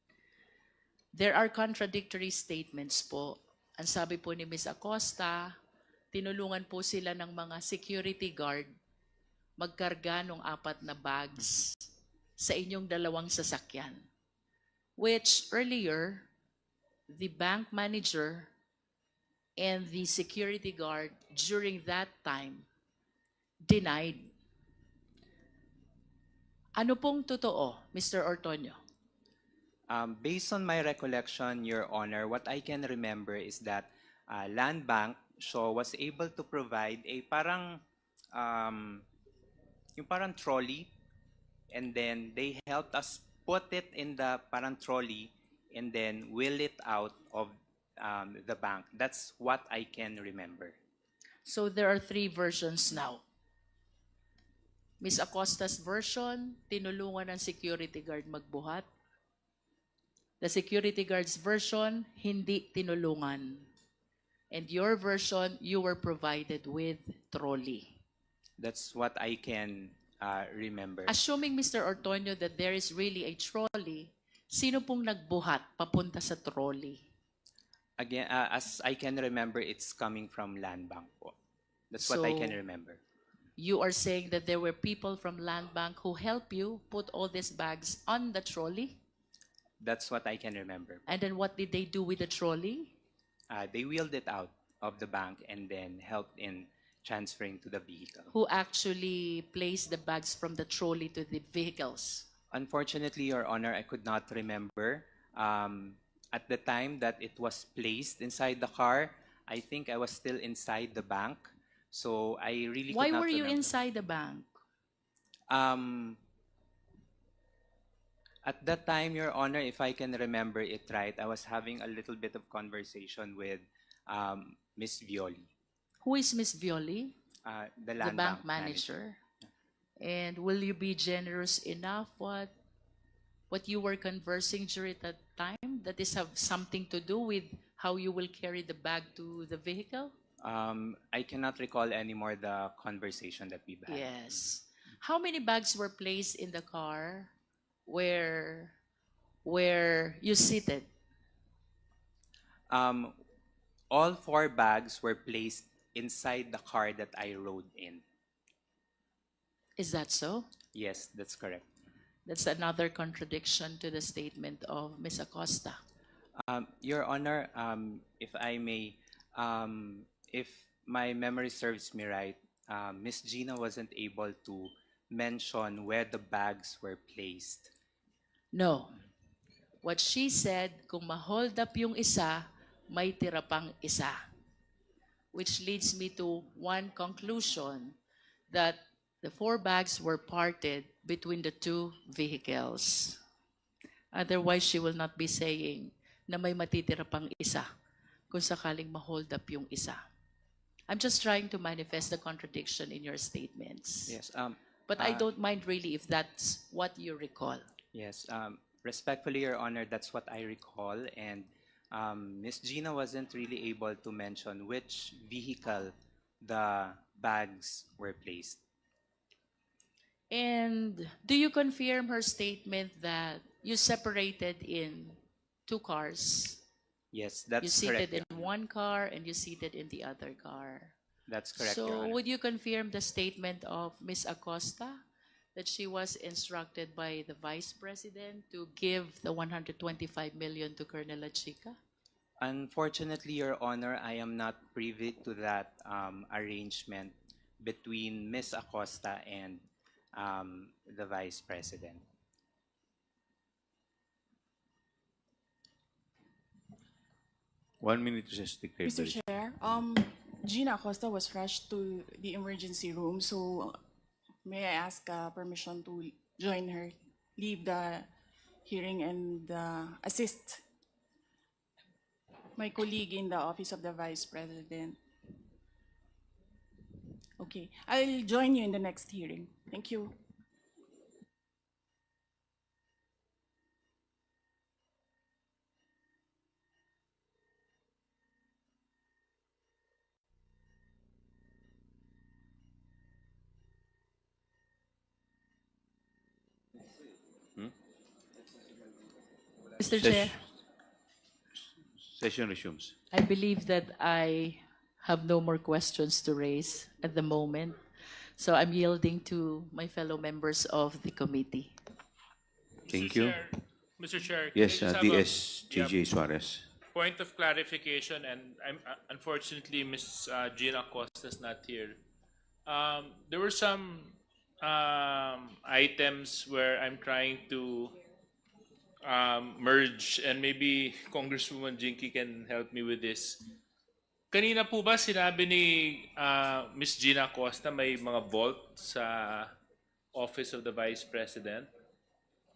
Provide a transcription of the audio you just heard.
There are contradictory statements po. Ang sabi po ni Ms. Acosta, tinulungan po sila ng mga security guard magkarga ng apat na bags sa inyong dalawang sasakyan. Which earlier, the bank manager and the security guard during that time denied. Ano pong totoo, Mr. Ortonio? Um, based on my recollection, Your Honor, what I can remember is that uh, Land Bank so was able to provide a parang um, yung parang trolley and then they helped us put it in the parang trolley and then wheel it out of um, the bank. That's what I can remember. So there are three versions now. Miss Acosta's version, tinulungan ng security guard magbuhat. The security guard's version, hindi tinulungan. And your version, you were provided with trolley. That's what I can uh, remember. Assuming, Mr. Ortonio, that there is really a trolley, sino pong nagbuhat papunta sa trolley? Again, uh, as I can remember, it's coming from Land Bank po. That's what I can remember. You are saying that there were people from Land Bank who help you put all these bags on the trolley? That's what I can remember. And then what did they do with the trolley? Uh, they wheeled it out of the bank and then helped in transferring to the vehicle. Who actually placed the bags from the trolley to the vehicles? Unfortunately, Your Honor, I could not remember. Um, at the time that it was placed inside the car, I think I was still inside the bank. So I really Why could not were you remember. inside the bank? Um, at that time, Your Honor, if I can remember it right, I was having a little bit of conversation with um, Miss Violi, Who is Miss Violi? uh, the The land bank manager. And will you be generous enough what what you were conversing during that time? That is have something to do with how you will carry the bag to the vehicle? Um, I cannot recall anymore the conversation that we've had. Yes. How many bags were placed in the car where where you seated? Um, all four bags were placed inside the car that I rode in. Is that so? Yes, that's correct. That's another contradiction to the statement of Ms. Acosta. Um, Your Honor, um, if I may, um, if my memory serves me right, um, Miss Gina wasn't able to mention where the bags were placed. No. What she said, kung ma-hold up yung isa, may tira pang isa. Which leads me to one conclusion that the four bags were parted between the two vehicles. Otherwise, she will not be saying na may matitira pang isa kung sakaling ma-hold up yung isa. I'm just trying to manifest the contradiction in your statements. Yes. Um, But I Ah. don't mind really if that's what you recall. Yes, um, respectfully, Your Honor, that's what I recall. And um, Miss Gina wasn't really able to mention which vehicle the bags were placed. And do you confirm her statement that you separated in two cars? Yes, that's you seated correct. in one car and you seated in the other car. That's correct, Your so would you confirm the statement of Ms. Acosta that she was instructed by the Vice President to give the 125 million to Colonel Lachica? Unfortunately, Your Honor, I am not privy to that um, arrangement between Ms. Acosta and um, the Vice President. One minute recess declared. by Mr. the- Chair, um, Gina Acosta was rushed to the emergency room, so may I ask uh, permission to join her, leave the hearing and uh, assist my colleague in the office of the Vice President? Okay, I'll join you in the next hearing. Thank you. Hmm? Mr. Chair, Session resumes. I believe that I have no more questions to raise at the moment. So I'm yielding to my fellow members of the committee. Thank Mr. you. Chair- Mr. Chair. can Yes, I uh, just have a- DS JJ Suarez. Point of clarification, and I'm, uh, unfortunately, Ms. uh, Gina Costa's is not here. Um, there were some um, items where I'm trying to um, merge, and maybe Congresswoman Jinky can help me with this. Kanina po ba sinabi ni uh, Ms. Gina Costa may mga vault sa Office of the Vice President?